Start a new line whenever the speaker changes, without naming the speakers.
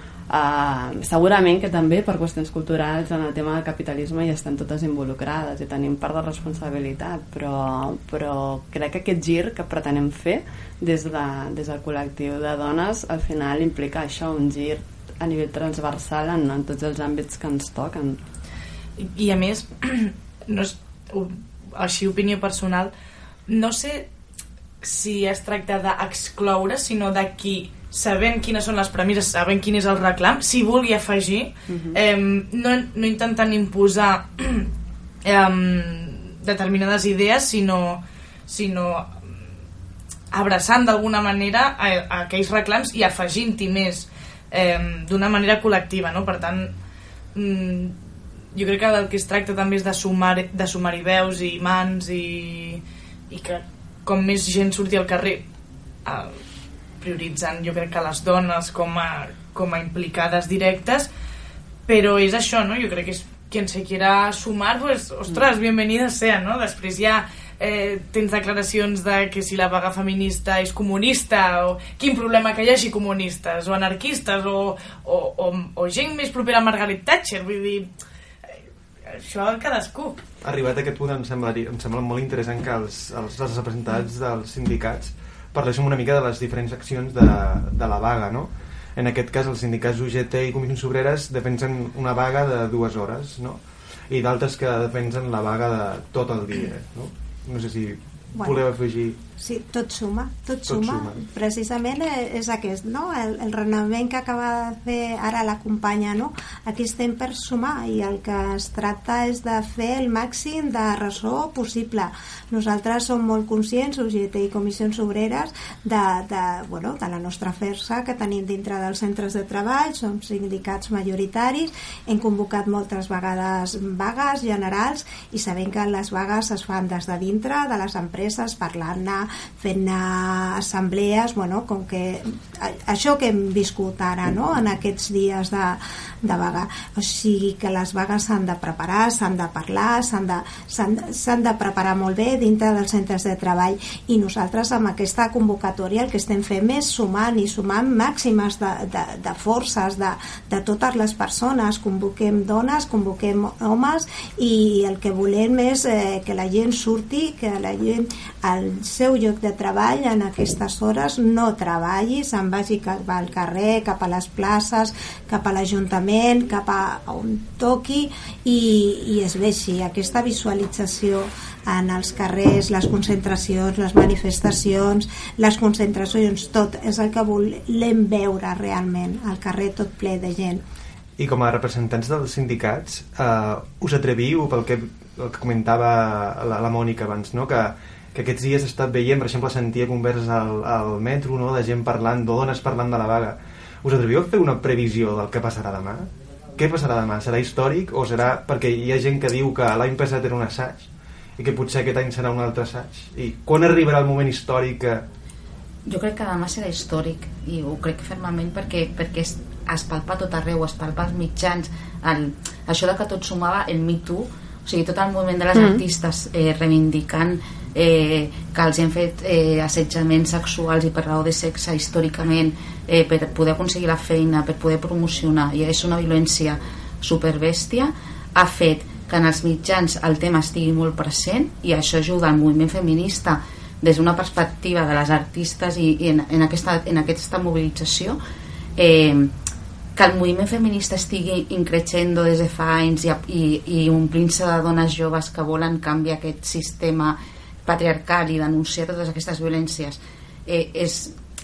Uh, segurament que també per qüestions culturals en el tema del capitalisme hi estem totes involucrades i tenim part de responsabilitat però, però crec que aquest gir que pretenem fer des, de, des del col·lectiu de dones al final implica això, un gir a nivell transversal en, en tots els àmbits que ens toquen.
I, i a més, no és, així opinió personal, no sé si es tracta d'excloure, sinó de qui sabent quines són les premisses, sabent quin és el reclam, si vulgui afegir,
Mhm.
eh, no, no intentant imposar eh, determinades idees, sinó, sinó abraçant d'alguna manera a, a aquells reclams i afegint-hi més eh, d'una manera col·lectiva, no? Per tant, mm, jo crec que del que es tracta també és de sumar, de sumar-hi veus i mans i, i que com més gent surti al carrer eh, prioritzant jo crec que les dones com a, com a implicades directes però és això, no? Jo crec que és quien se quiera sumar, pues, ostres, bienvenida sea, no? Després ja eh, tens declaracions de que si la vaga feminista és comunista o quin problema que hi hagi comunistes o anarquistes o, o, o, o gent més propera a Margaret Thatcher vull dir eh, això cadascú
Arribat a aquest punt em sembla, em sembla molt interessant que els, els, els representants dels sindicats parléssim una mica de les diferents accions de, de la vaga, no? En aquest cas, els sindicats UGT i Comissions Obreres defensen una vaga de dues hores, no? I d'altres que defensen la vaga de tot el dia, no? No sé si
Bueno.
voleu afegir...
Sí, tot suma, tot,
Tot
suma.
suma.
Precisament eh, és aquest, no? El, el renovament que acaba de fer ara la companya, no? Aquí estem per sumar i el que es tracta és de fer el màxim de ressò possible. Nosaltres som molt conscients, UGT i Comissions Obreres, de, de, bueno, de la nostra força que tenim dintre dels centres de treball, som sindicats majoritaris, hem convocat moltes vegades vagues generals i sabem que les vagues es fan des de dintre de les empreses, parlant-ne, fent assemblees, bueno, com que a- això que hem viscut ara, no?, en aquests dies de, de vaga. O sigui que les vagues s'han de preparar, s'han de parlar, s'han de, s'han de preparar molt bé dintre dels centres de treball i nosaltres amb aquesta convocatòria el que estem fent és sumant i sumant màximes de, de, de forces de, de totes les persones, convoquem dones, convoquem homes i el que volem és eh, que la gent surti, que la gent al seu lloc de treball en aquestes hores no treballi, se'n vagi cap al carrer, cap a les places, cap a l'Ajuntament, cap a on toqui i, i es vegi aquesta visualització en els carrers, les concentracions, les manifestacions, les concentracions, tot és el que volem veure realment, al carrer tot ple de gent.
I com a representants dels sindicats, eh, us atreviu, pel que, el que comentava la, la Mònica abans, no? que, que aquests dies he estat veient, per exemple, sentia converses al, al metro, no? de gent parlant, de dones parlant de la vaga. Us atreviu a fer una previsió del que passarà demà? Què passarà demà? Serà històric o serà... Perquè hi ha gent que diu que l'any passat era un assaig i que potser aquest any serà un altre assaig. I quan arribarà el moment històric que...
Jo crec que demà serà històric i ho crec fermament perquè, perquè es, es palpa tot arreu, es palpa als mitjans el, això de que tot sumava el Me Too o sigui, tot el moviment de les
Mm.
mm. artistes eh, reivindicant eh, que els han fet eh, assetjaments sexuals i per raó de sexe històricament eh, per poder aconseguir la feina, per poder promocionar i és una violència superbèstia ha fet que en els mitjans el tema estigui molt present i això ajuda al moviment feminista des d'una perspectiva de les artistes i, i en, en, aquesta, en aquesta mobilització eh, que el moviment feminista estigui increixendo des de fa anys i, i, i omplint-se de dones joves que volen canviar aquest sistema patriarcal i denunciar totes aquestes violències eh, és,